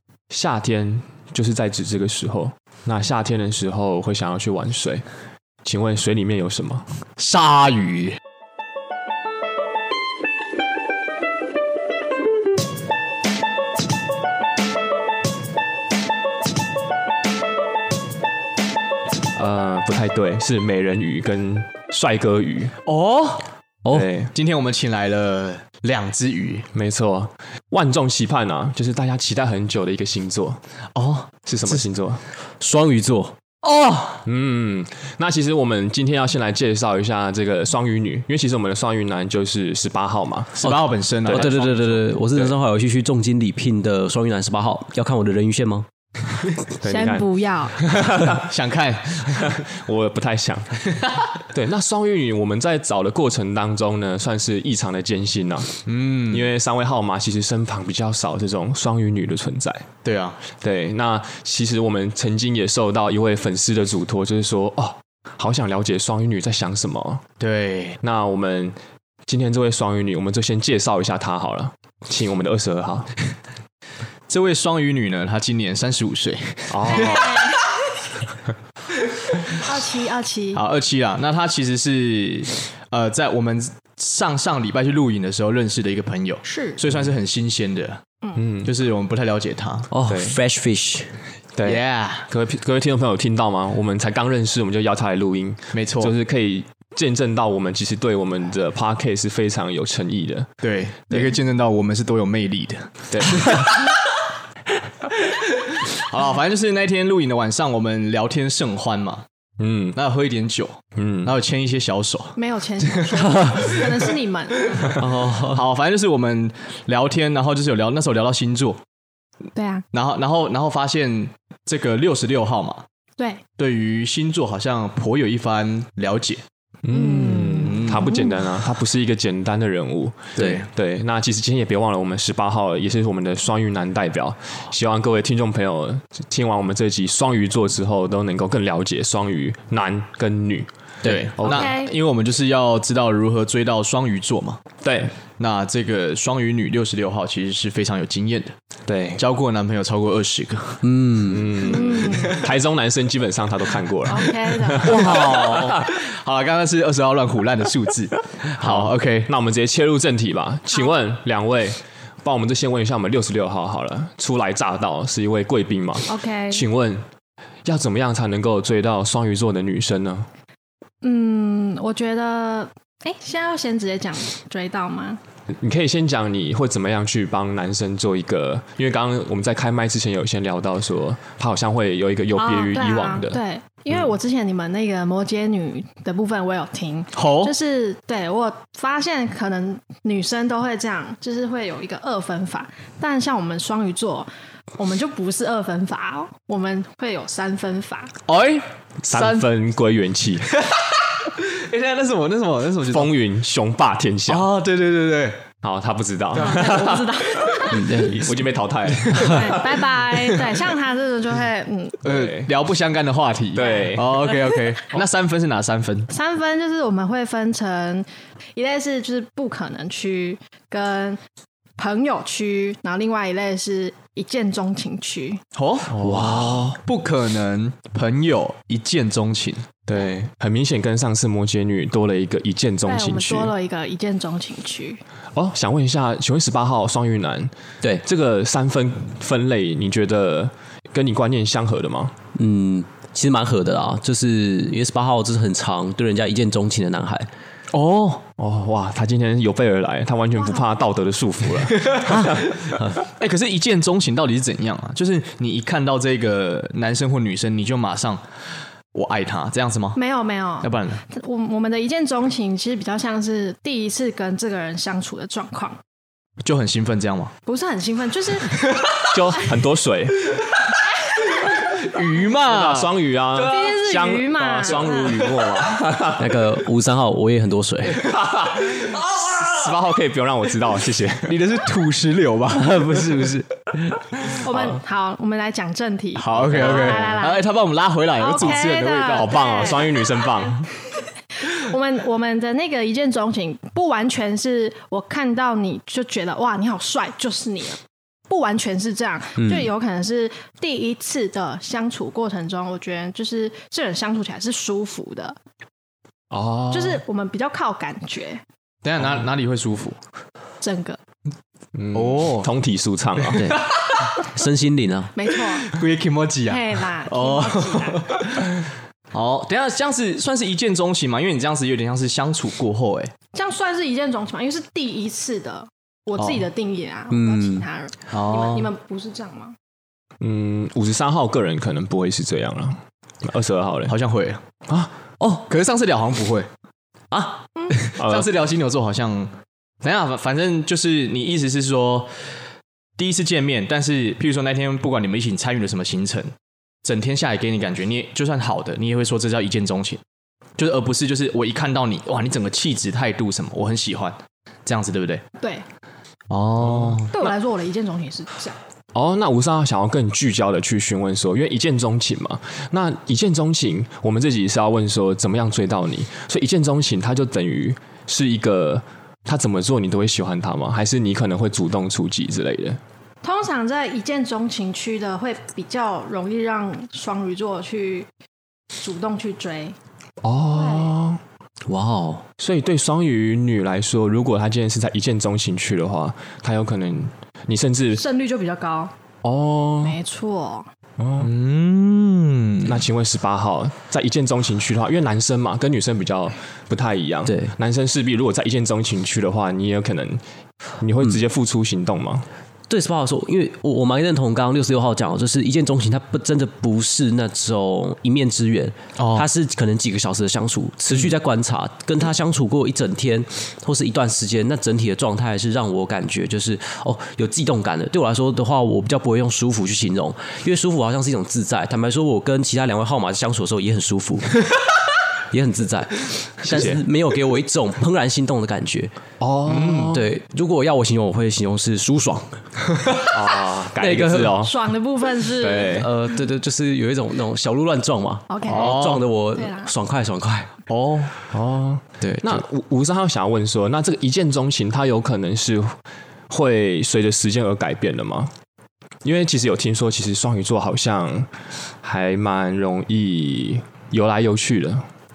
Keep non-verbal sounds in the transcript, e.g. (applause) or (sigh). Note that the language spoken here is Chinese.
夏天就是在指这个时候，那夏天的时候会想要去玩水，请问水里面有什么？鲨鱼。呃，不太对，是美人鱼跟帅哥鱼。哦哦对，今天我们请来了两只鱼没错，万众期盼啊，就是大家期待很久的一个星座，哦是什么星座？双鱼座。哦，嗯，那其实我们今天要先来介绍一下这个双鱼女，因为其实我们的双鱼男就是十八号嘛。十八号本身呢、啊哦，对对对对对，我是人对生好游戏区重金礼聘的双鱼男十八号，要看我的人鱼线吗？对你先看不要，想看我不太想。对，那双鱼女我们在找的过程当中呢，算是异常的艰辛呐、嗯，因为三位号码其实身旁比较少这种双鱼女的存在。对啊，对，那其实我们曾经也受到一位粉丝的嘱托，就是说哦，好想了解双鱼女在想什么哦。对那我们今天这位双鱼女，我们就先介绍一下她好了。请我们的二十二号这位双鱼女呢，她今年三十五岁，哦，二七二七，好二七啦。那她其实是呃，在我们上上礼拜去录影的时候认识的一个朋友，是所以算是很新鲜的，嗯，就是我们不太了解她。哦对，Fresh Fish，对 Yeah，各位各位听众朋友有听到吗？我们才刚认识，我们就邀她来录音，没错，就是可以见证到我们其实对我们的 p a r k 是非常有诚意的。对，也可以见证到我们是多有魅力的。对，好了，反正就是那天录影的晚上，我们聊天甚欢嘛， (laughs) 嗯那喝一点酒，嗯然，后牵一些小手。没有钱，可能是你们，好，反正就是我们聊天，然后就是有聊，那时候聊到星座， (laughs) 对啊，然后然后然后发现这个六十六号嘛，对，对于星座好像颇有一番了解。嗯，他不简单啊，他不是一个简单的人物。对，对，那其实今天也别忘了，我们十八号也是我们的双鱼男代表。希望各位听众朋友听完我们这集双鱼座之后，都能够更了解双鱼男跟女。对， OK 那因为我们就是要知道如何追到双鱼座嘛。对那这个双鱼女六十六号其实是非常有经验的，对，交过男朋友超过二十个。 (laughs) 台中男生基本上他都看 (laughs) 过了。 ，OK 的，好，好了，刚刚是二十号乱胡乱的数字。好，OK，那我们直接切入正题吧，请问两位，帮我们就先问一下我们六十六号好了，初来乍到是一位贵宾嘛？ OK，请问要怎么样才能够追到双鱼座的女生呢？嗯，我觉得，哎，现在要先直接讲追到吗？你可以先讲你会怎么样去帮男生做一个，因为刚刚我们在开麦之前有先聊到说，他好像会有一个有别于哦以往的，对啊、对，因为我之前你们那个摩羯女的部分我有嗯听，哦好就，是对我发现，可能女生都会这样，就是会有一个二分法。但像我们双鱼座，我们就不是二分法哦，我们会有三分法。哎，三分归元气，哎，现在那什么那什么那什么就是风云雄霸天下。哦，对对对对，好，他啊不知道，我不知道， (laughs) 我已经被淘汰了。对拜拜。对，像他这种就会，嗯，呃对，聊不相干的话题。对哦，OK (laughs) OK，那三分是哪三分？三分就是我们会分成一类是就是不可能区跟朋友区，然后另外一类是一见钟情区。哦，哇，不可能，朋友一见钟情。对，很明显跟上次摩羯女多了一个一见钟对，我情们区。多了一个一见钟情区。哦，想问一下，请问十八号双鱼男对，这个三分分类，你觉得跟你观念相合的吗？嗯，其实蛮合的啦，就是因为十八号就是很长，对人家一见钟情的男孩哦，哦，哇，他今天有备而来，他完全不怕道德的束缚了。哎，可是，一见钟情到底是怎样啊？就是你一看到这个男生或女生，你就马上我爱他，这样子吗？没有没有要，不然呢？我我们的一见钟情其实比较像是第一次跟这个人相处的状况，就很兴奋这样吗？不是很兴奋，就是第就很多水，鱼嘛，双鱼啊，(laughs) 一相是鱼嘛，啊双如鱼。鱼墨嘛。那个呃五十三号，我也很多水， (laughs) 十八号可以不用让我知道，谢谢。你的是土石流 (laughs) 吧？不是不是，我们好，我们来讲正题。好 OK 好 OK，来来来哎，他把我们拉回来，有 OK 主持人的味的道，好棒哦，对双鱼女生棒。 (laughs) 我们我们的那个一见钟情，不完全是我看到你就觉得哇你好帅，就是你了。不完全是这样，就有可能是第一次的相处过程中，我觉得就是这人相处起来是舒服的，哦，就是我们比较靠感觉，等一下哪哪里会舒服？整个哦嗯通体舒畅啊。对，身心灵啊，没错，归 k i m o j i 啊，对啦，哦哦，啊 (laughs) 好，等一下这样子算是一见钟情嘛？因为你这样子有点像是相处过后、欸，这样算是一见钟情吗？因为是第一次的，我自己的定义啊，嗯我不知道其他人，哎，你哦们你们不是这样吗？嗯，五十三号个人可能不会是这样了。二十二号嘞，好像会啊哦，可是上次聊好像不会，啊，呃 (laughs) 上次聊金牛座好像，等一下反反正就是你意思是说第一次见面，但是譬如说那天不管你们一起参与了什么行程，整天下来给你感觉，你也就算好的，你也会说这叫一见钟情，就是而不是就是我一看到你，哇，你整个气质态度什么，我很喜欢，这样子对不对？对，哦，对我来说，我的一见钟情是这样。哦，那吴三号想要更聚焦的去询问说，因为一见钟情嘛，那一见钟情，我们这集是要问说怎么样追到你，所以一见钟情它就等于是一个他怎么做你都会喜欢他吗？还是你可能会主动出击之类的？通常在一见钟情区的，会比较容易让双鱼座去主动去追。哦，哇哦，所以对双鱼女来说，如果她今天是在一见钟情去的话，她有可能你甚至胜率就比较高，哦，没错，嗯，那请问十八号在一见钟情区的话，因为男生嘛跟女生比较不太一样，对男生势必如果在一见钟情区的话，你也有可能你会直接付出行动吗？对十八号说，因为我我蛮认同刚刚六十六号讲的，就是一见钟情，它不真的不是那种一面之缘，哦它是可能几个小时的相处，持续在观察，跟他相处过一整天或是一段时间，那整体的状态是让我感觉就是哦有悸动感的。对我来说的话，我比较不会用舒服去形容，因为舒服好像是一种自在。坦白说，我跟其他两位号码相处的时候也很舒服。也很自在，但是没有给我一种怦然心动的感觉。哦、对，如果要我形容，我会形容是舒爽。啊，改一个那个字哦，爽的部分是对，呃，对对，就是有一种那种小鹿乱撞嘛， OK，撞得我对啦爽快爽快。哦，哦，对，那吴吴三号想要问说，那这个一见钟情，它有可能是会随着时间而改变的吗？因为其实有听说，其实双鱼座好像还蛮容易游来游去的，